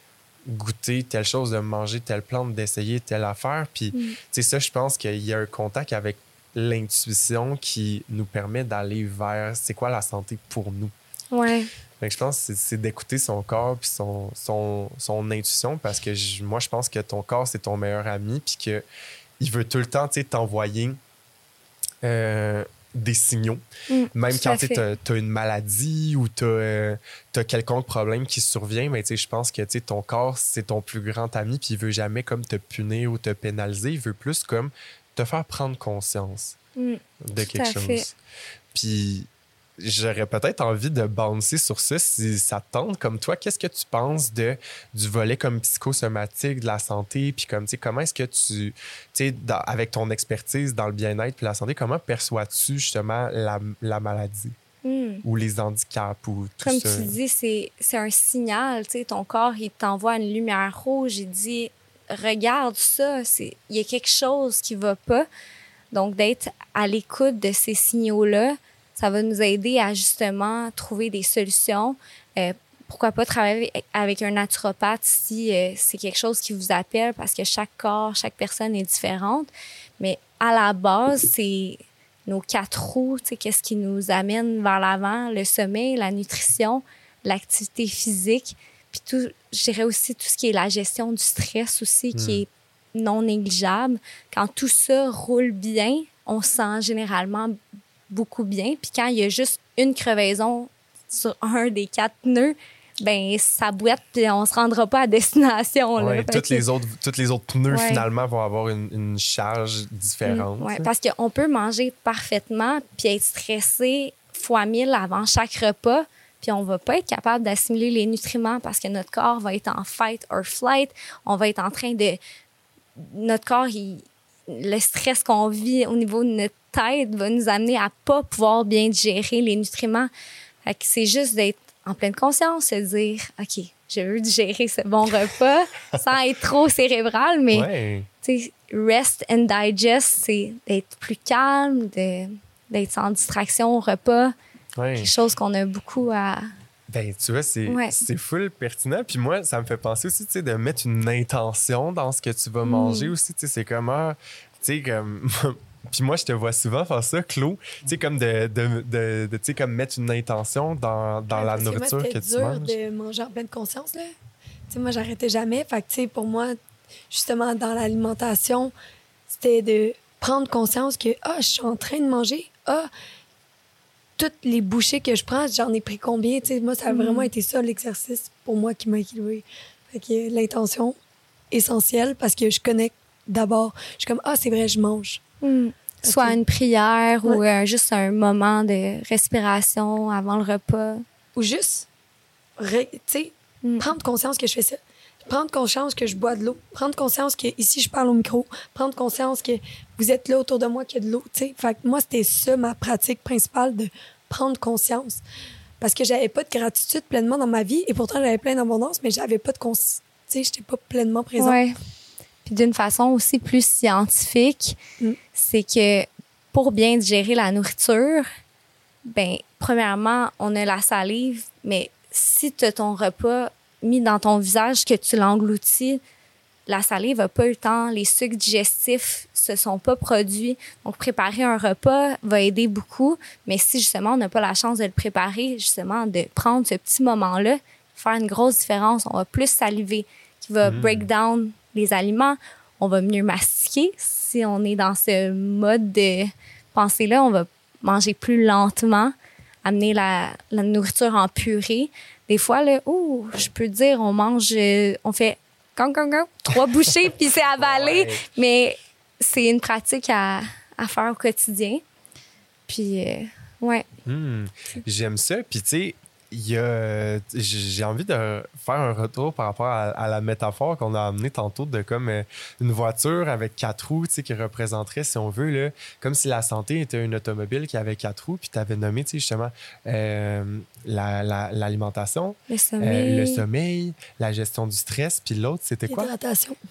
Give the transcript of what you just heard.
goûter telle chose, de manger telle plante, d'essayer telle affaire. Puis, Mm. tu sais, ça, je pense qu'il y a un contact avec l'intuition qui nous permet d'aller vers c'est quoi la santé pour nous. Ouais. Fait que je pense que c'est- d'écouter son corps puis son, son, son intuition parce que je- moi, je pense que ton corps, c'est ton meilleur ami puis que il veut tout le temps t'envoyer euh, des signaux. Mm, Même quand tu as, une maladie ou tu as, quelconque problème qui survient, mais je pense que ton corps, c'est ton plus grand ami puis il veut jamais comme te punir ou te pénaliser. Il veut plus comme te faire prendre conscience Mm. de quelque fait. chose. Puis j'aurais peut-être envie de bouncer sur ça si ça te tente. Comme toi, qu'est-ce que tu penses de, du volet comme psychosomatique de la santé? Puis comme, tu sais, comment est-ce que tu, tu sais, dans- avec ton expertise dans le bien-être puis la santé, comment perçois-tu justement la, la maladie? Mm. ou les handicaps ou tout Comme ça? tu dis, c'est c'est un signal. Tu sais, ton corps, il t'envoie une lumière rouge. Il dit Regarde ça, c'est- il y a quelque chose qui va pas. Donc, d'être à l'écoute de ces signaux-là, ça va nous aider à justement trouver des solutions. Euh, pourquoi pas travailler avec un naturopathe si euh, c'est quelque chose qui vous appelle parce que chaque corps, chaque personne est différente. Mais à la base, c'est nos quatre roues, qu'est-ce qui nous amène vers l'avant, le sommeil, la nutrition, l'activité physique, puis tout, je dirais aussi tout ce qui est la gestion du stress aussi, qui est non négligeable. Quand tout ça roule bien, on se sent généralement beaucoup bien. Puis quand il y a juste une crevaison sur un des quatre pneus, ben ça boite puis on se rendra pas à destination. là. Ouais, toutes, que- les autres, toutes les autres pneus, Ouais. finalement, vont avoir une, une charge différente. Mm, ouais, parce qu'on peut manger parfaitement puis être stressé fois mille avant chaque repas, puis on va pas être capable d'assimiler les nutriments parce que notre corps va être en fight or flight. On va être en train de... Notre corps, il- le stress qu'on vit au niveau de notre tête va nous amener à pas pouvoir bien digérer les nutriments. Fait que c'est juste d'être en pleine conscience, se dire, OK, je veux digérer ce bon repas sans être trop cérébral, mais Ouais. sais, rest and digest, c'est d'être plus calme, d'être sans distraction au repas. Ouais. Quelque chose qu'on a beaucoup à, Ben, tu vois, c'est Ouais. c'est full pertinent. Puis moi, ça me fait penser aussi, tu sais, de mettre une intention dans ce que tu Mm. vas manger aussi. Tu sais, c'est comment, tu sais, comme. Puis moi, je te vois souvent faire ça, Claude. Tu sais, comme de, de, de, de, tu sais, comme mettre une intention dans, dans la Parce que moi, nourriture que tu dur manges. de manger en pleine conscience, là. Tu sais, moi, j'arrêtais jamais. Fait que, tu sais, pour moi, justement, dans l'alimentation, c'était de prendre conscience que, ah, je suis en train de manger. Ah, toutes les bouchées que je prends, j'en ai pris combien? Tu sais, moi, ça a vraiment été ça, l'exercice, pour moi, qui m'a équilibré. Fait que l'intention, essentielle, parce que je connecte d'abord. Je suis comme, ah, c'est vrai, je mange. Hmm. Soit une prière ou euh, juste un moment de respiration avant le repas. Ou juste, tu sais, Mm. prendre conscience que je fais ça. Prendre conscience que je bois de l'eau. Prendre conscience que ici, je parle au micro. Prendre conscience que vous êtes là autour de moi, qu'il y a de l'eau. tu sais. Fait que moi, c'était ça ma pratique principale de prendre conscience. Parce que j'avais pas de gratitude pleinement dans ma vie et pourtant j'avais plein d'abondance, mais j'avais pas de conscience. Tu sais, j'étais pas pleinement présente. Ouais. Puis d'une façon aussi plus scientifique, Mm. c'est que pour bien digérer la nourriture, ben premièrement, on a la salive, mais si tu as ton repas mis dans ton visage, que tu l'engloutis, la salive n'a pas eu le temps, les sucres digestifs se sont pas produits. Donc, préparer un repas va aider beaucoup. Mais si justement on n'a pas la chance de le préparer, justement, de prendre ce petit moment-là, faire une grosse différence, on va plus saliver, qui va break down les aliments, on va mieux mastiquer. Si on est dans ce mode de pensée-là, on va manger plus lentement, amener la, la nourriture en purée. Des fois, là, ouh, je peux dire, on mange, euh, on fait gang, gang, gang, trois bouchées, puis c'est avalé. Ouais. Mais c'est une pratique à, à faire au quotidien. Puis, euh, ouais. Hmm, J'aime ça. Puis, tu sais, j'ai j'ai envie de faire un retour par rapport à, à la métaphore qu'on a amenée tantôt de comme euh, une voiture avec quatre roues, tu sais, qui représenterait, si on veut, là, comme si la santé était une automobile qui avait quatre roues, puis tu avais nommé, tu sais, justement, euh, la- la- l'alimentation, Le euh, sommeil. le sommeil, la gestion du stress, puis l'autre, c'était quoi? L'hydratation.